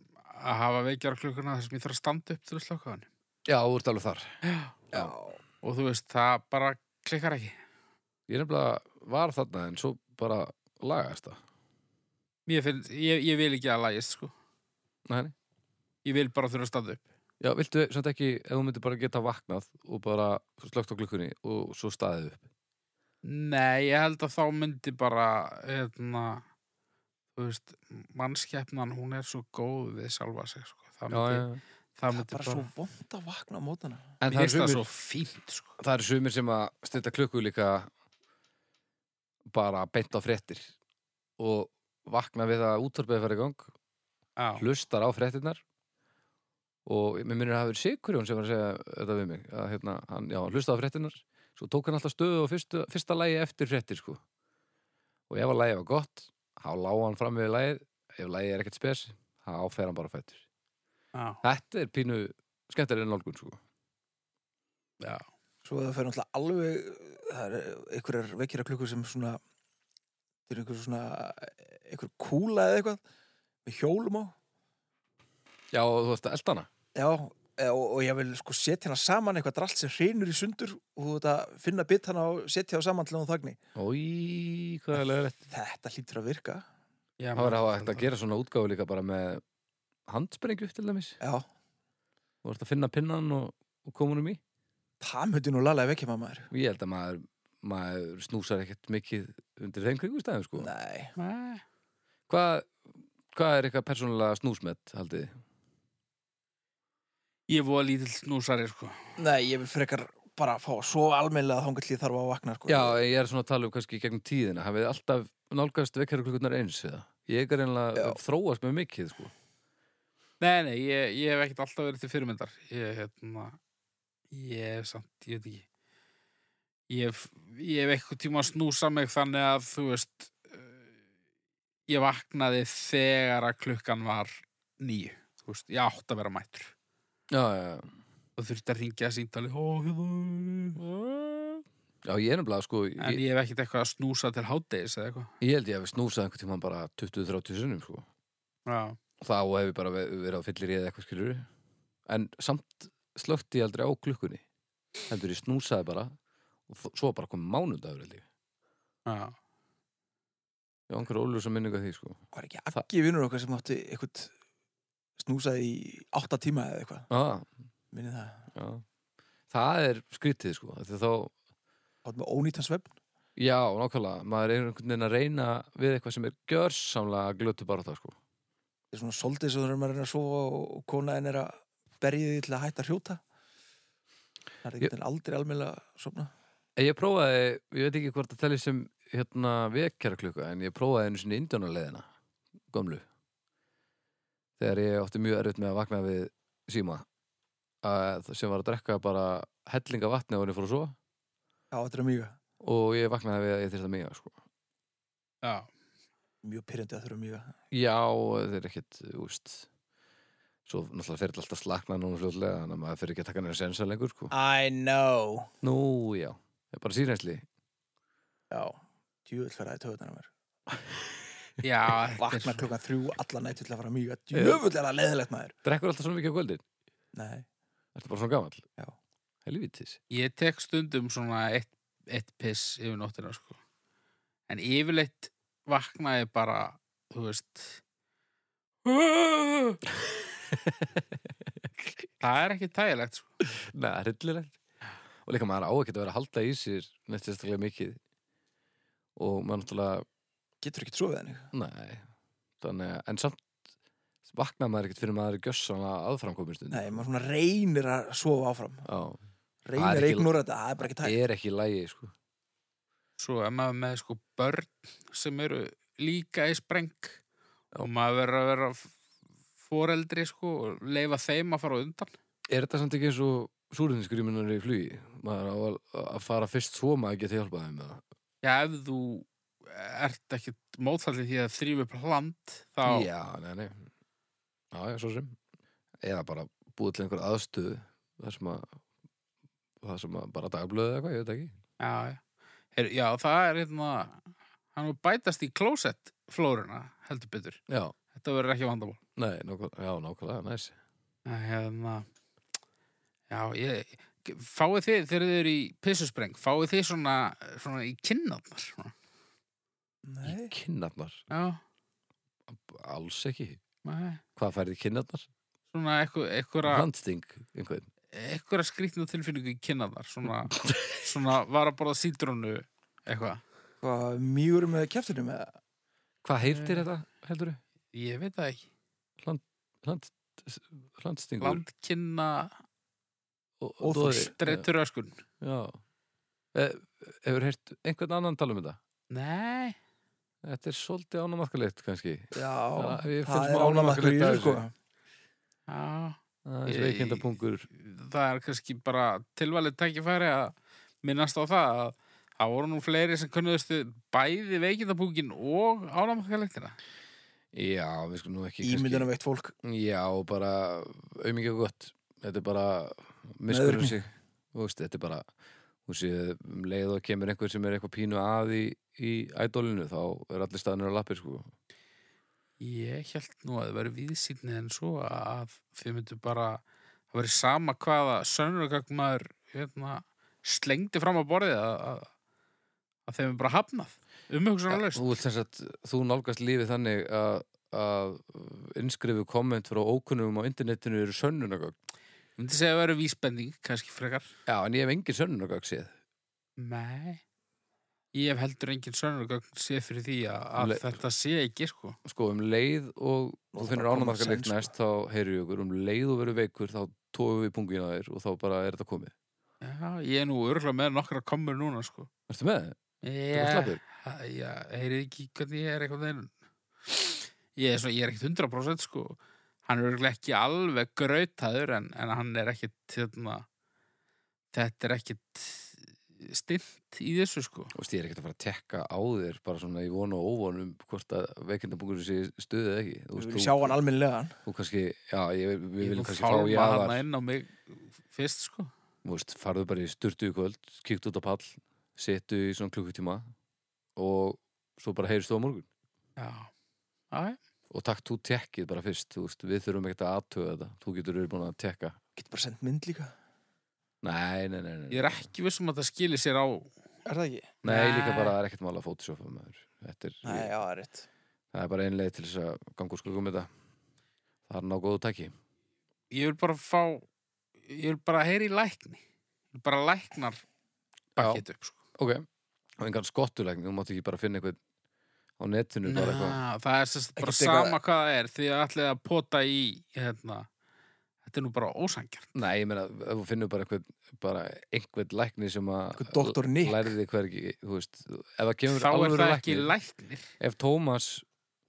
að hafa veikjarklukkuna þar sem ég þarf að standa upp til að slökka hann. Já, þú ert alveg þar Já. Og þú veist, það bara klikkar ekki. Ég nefnilega var þarna en svo bara lagaðist það Ég, finn, ég, ég vil ekki að lægist, sko. Nei, nei. Ég vil bara þurfa að standa upp. Já, viltu samt ekki, ef þú myndir bara geta vaknað og bara slögt á klukkunni og svo staðið upp Nei, ég held að þá myndi bara, hérna, þú veist, mannskeppnan, hún er svo góð við sjálfa sig, sko. Það já, myndi, já. Það Það er myndi bara svo vond að vakna á mótana. En Mér það er, finnst það sumir, svo fínt, sko. það er sumir sem að stilla klukku líka bara beint á fréttir og vakna við að útvarpið að fara í gang Já. hlustar á fréttinnar og mér minnir að hafa verið Sigurjón sem var að segja þetta við mig að hérna, hann, já, hann hlustaði á fréttinnar svo tók hann alltaf stöðu og fyrstu, fyrsta lægi eftir fréttir sko og ef að lægi var gott, þá lág hann fram við lægið ef lægi er ekkert spes þá fer hann bara fættur Já. þetta er pínu skemmtilega nálgun sko Já. Svo það fer náttúrulega alveg, það er einhverjar vekjara klukkur sem svona, það er einhver svona, einhver kúla eða eitthvað, með hjólum á. já, og þú ert að elda hana Já, e- og, og ég vil sko setja hana saman eitthvað drast sem hreinur í sundur og þú veit að finna bit hana og setja á saman til hún þagni. Í, hvað er lögur þetta? Þetta hlýtur að virka. Já, Það var að hafa hægt að gera svona útgáfu líka bara með handsprengju til dæmis Já, þú ert að finna pinnan og, og koma um í það myndi nú lalaði vekja maður. Ég held að maður, maður snúsar ekkert mikið undir þeim kringustæðum sko. Nei, Nei. Hvað hva er eitthvað persónulega snúsmett, haldið? þið? Ég er voða lítill snúsari, sko. nei, ég vil frekar bara fá svo almennilega þangað til ég þarf að vakna, sko. Já, ég er svona að tala um kannski í gegnum tíðina. Hafið þið alltaf nálgast vekjarklukkurnar eins eða? Ég er einlega Já. að þróast með mikið sko. Nei, nei, ég, ég hef ekkert alltaf verið til fyrirmyndar. Ég, hérna, ég hef samt, ég veit ekki. Ég hef, ég hef eitthvað tíma að snúsa mig þannig að, þú veist, eh, ég vaknaði þegar að klukkan var nýju. Þú veist, ég átt að vera mættur. Já, já, já. Og þurfti að ringja að síntali, ó, hérna. Já, ég er nefnilega sko, En ég, ég hef ekkert eitthvað að snúsa til hátdeis eða eitthvað. ég held ég hef snúsað einhvern tímann bara 20-30 sinnum sko. Já, Þá hef ég bara ve- verið á fyllir í eða eitthvað skilur. En samt slökti ég aldrei á klukkunni. Heldur ég snúsaði bara og þó- svo bara komið mánudagur held ég. já. Já, einhver óljósa minninga því, sko. Var ekki aggi vinnur okkar sem átti eitthvað snúsaði í átta tíma eða eitthvað. Ah, Minni það. já. Það er skrítið, sko. Þegar þá, átt með ónýtan svefn já, nákvæmlega, maður er einhvern veginn að reyna við eitthvað sem er gjörsamlega glötu bara það, sko. þetta er svona soldið sem þú erum að reyna að sofa og og konaðin er að berja því til að hætta að hrjóta það er Ég- ekki aldrei almennilega að sofna En ég prófaði, ég veit ekki hvort það telli sem hérna vekjara klukka, en ég prófaði einu sinni indjónarleiðina, gömlu. Þegar ég átti mjög erfitt með að vakna við síma, að, sem var að drekka bara hellinga vatni á henni fór að sofa já, þetta er mjög, og ég vaknaði við að ég þyrst að miga, sko. Já, mjög pyrrandi að þurfa mjög Já, þeir er ekkit, úst Svo náttúrulega fyrir alltaf slakna núna fljótlega Þannig að maður fyrir ekki að taka nýra sensa lengur sko. I know Nú, já, það er bara sírensli já, djúvill fyrir að töðunar mér já, þetta vakna er- klukkan þrjú alla nættu til að fara mjög djúvill er það leðilegt maður Drekkur alltaf svona mikið á kvöldin nei, Ertu bara svona gamall? Já. Helvítis Ég tek stundum svona eitt, eitt piss yfir nóttina, sko. En yfirleitt vakna ég bara, þú veist, það er ekki tægilegt, sko. Nei, hryllilegt Og líka maður á ekkert að vera að halda í sér Neitt sérstaklega mikið Og maður náttúrulega getur ekkert svo við henni Nei, þannig að, en samt vaknar maður ekkert fyrir maður er gjössanlega aðframkomin stund. Nei, maður svona reynir að sofa áfram Já, Það er Reynir að ekki- ignora þetta, það er bara ekki tækt er ekki lægi, sko. Svo er maður með sko börn sem eru líka í spreng og maður verður að vera f- foreldri sko og leifa þeim að fara á undan. Er þetta samt ekki eins og súrðinskrímunar í flugi? Maður á að, að fara fyrst svo maður geti hjálpað þeim með það. Já, ef þú ert ekki mótfallið því að þrýfa upp land þá Já, nei, nei. Já, já, svo sem. Eða bara búið til einhver aðstöðu þar sem að, þar sem að bara dagblöðu eða eitthvað, ég veit ekki. Já, já. Her, já það er hérna hann var bætast í klósett flóruna heldur betur. Já, Þetta verður ekki vandamál. nei, nákvæmlega, já, nákvæmlega, næs. En Hérna, já, ég, fáið þið, þegar þið eru í pissuspreng, fáið þið svona, svona í kinnarnar. Svona. Nei, Kinnarnar, Já, alls ekki. nei, Hvað færði kinnarnar? svona einhver- einhverja Handsting, einhvern. einhverja skrýtna tilfinningu í kinnarnar. Svona, svona var að borða sítrónu eitthvað. hvað mjúri með kjæftinu með Hvað heyrtir Eh. þetta, heldur þú? Ég veit það ekki. Land, landstingur Landkinna og, og Óþol. doði. dreitur öskun. Já, já. Eh, Hefur heyrt einhvern annan tala um þetta? Nei, Þetta er svolítið ánamakkalegt kannski Já, Já, ég finn það smá er ánæmakur ánægjulegur í dagur þessu sko þessu. já. Það Ég- er veikindapungur það er kannski bara tilvalið tækifæri að minnast á það að það voru nú fleiri sem kunnuðustu bæði veikindabúkin og ánámakalektina. Já, við skulum nú ekki Ímyndina veikt fólk kannski Já, bara auðmikið og gott Þetta er bara Meðvirkni. miskunnum sig Þú veist, Þetta er bara þú sé, um leið og kemur einhver sem er eitthvað pínu að í, í ædólinu þá er allir staðnir á lappir sko. Ég held nú að það veri viðsýnni en svo að þið myndu bara það veri sama hvaða sönnurgagmaður hérna, slengdi fram á borðið að, að, að þeim er bara hafnað umhugsanarlaust. þú, ert sem sagt, þú nálgast lífið þannig að, að innskrifu komment frá ókunnum á internetinu eru sönnunagögn Ég myndi segja að það veri vísbending, kannski frekar. Já, en ég hef engin sönnunagögn séð Nei. Ég hef heldur engin sönnurgagn séð fyrir því að, að Le- þetta sé ekki, sko. sko um leið og Nú þú er finnir bara common ánamarka sense, leikt sko. næst þá heyrðu ykkur, um leið og verður veikur þá tóðum við pungin að þér og þá bara er þetta komið Já, ég er nú örgulega með nokkra komur núna, sko. Ertu með? Ég, slappur? já, heyrið ekki hvernig ég er eitthvað þeim. Ég er, svo, ég er ekkit 100% sko. Hann er örgulega ekki alveg grautaður en, en hann er ekkit, hérna, þetta er ekkit stillt í þessu sko. Þú veist, ég er ekkert að fara að tekka á þér bara svona í vonu og óvonum hvort að veikindapungur sé stuðið eða ekki Þú Við veist, viljum sjá hann almennilega þú kannski, já, ég, við viljum Ég kannski fá jáðar hann inn á mig fyrst sko. Þú veist, farðu bara í sturtu í kvöld, kíktu út á pall, setu í svona klukkutíma og svo bara heyrstu á morgun. Já, já, já. Og takk, þú tekkið bara fyrst, þú veist, við þurfum ekkert að aðtöða þetta, þú getur verið búin að tekka. Getur bara sendt mynd líka Nei, nei, nei, nei. Ég er ekki vissum að það skili sér á Er það ekki? Nei, Nei. líka bara, það er ekkert mála að fótusjófa maður. Þetta er, Nei, já, það er rétt það er bara ein leið til þess að ganga úr skuggum þetta. Það er ná góðu tæki. ég vil bara fá ég vil bara heyra í lækni ég vil bara læknar bakið upp sko. Ok, og engan skottulegning, þú mátt ekki bara finna eitthvað á netinu, bara eitthvað. Ná, það er sérst bara Ekkert eitthvað- sama hvað það er því að allir að pota í hérna, þetta er nú bara ósangjart Nei, ég meina, ef þú finnur bara eitthvað, bara einhvern lækni sem að... Einhver doktor Nick læriði hvergi, þú veist ef það kemur þá er alvöru það ekki læknir, læknir ef Tómas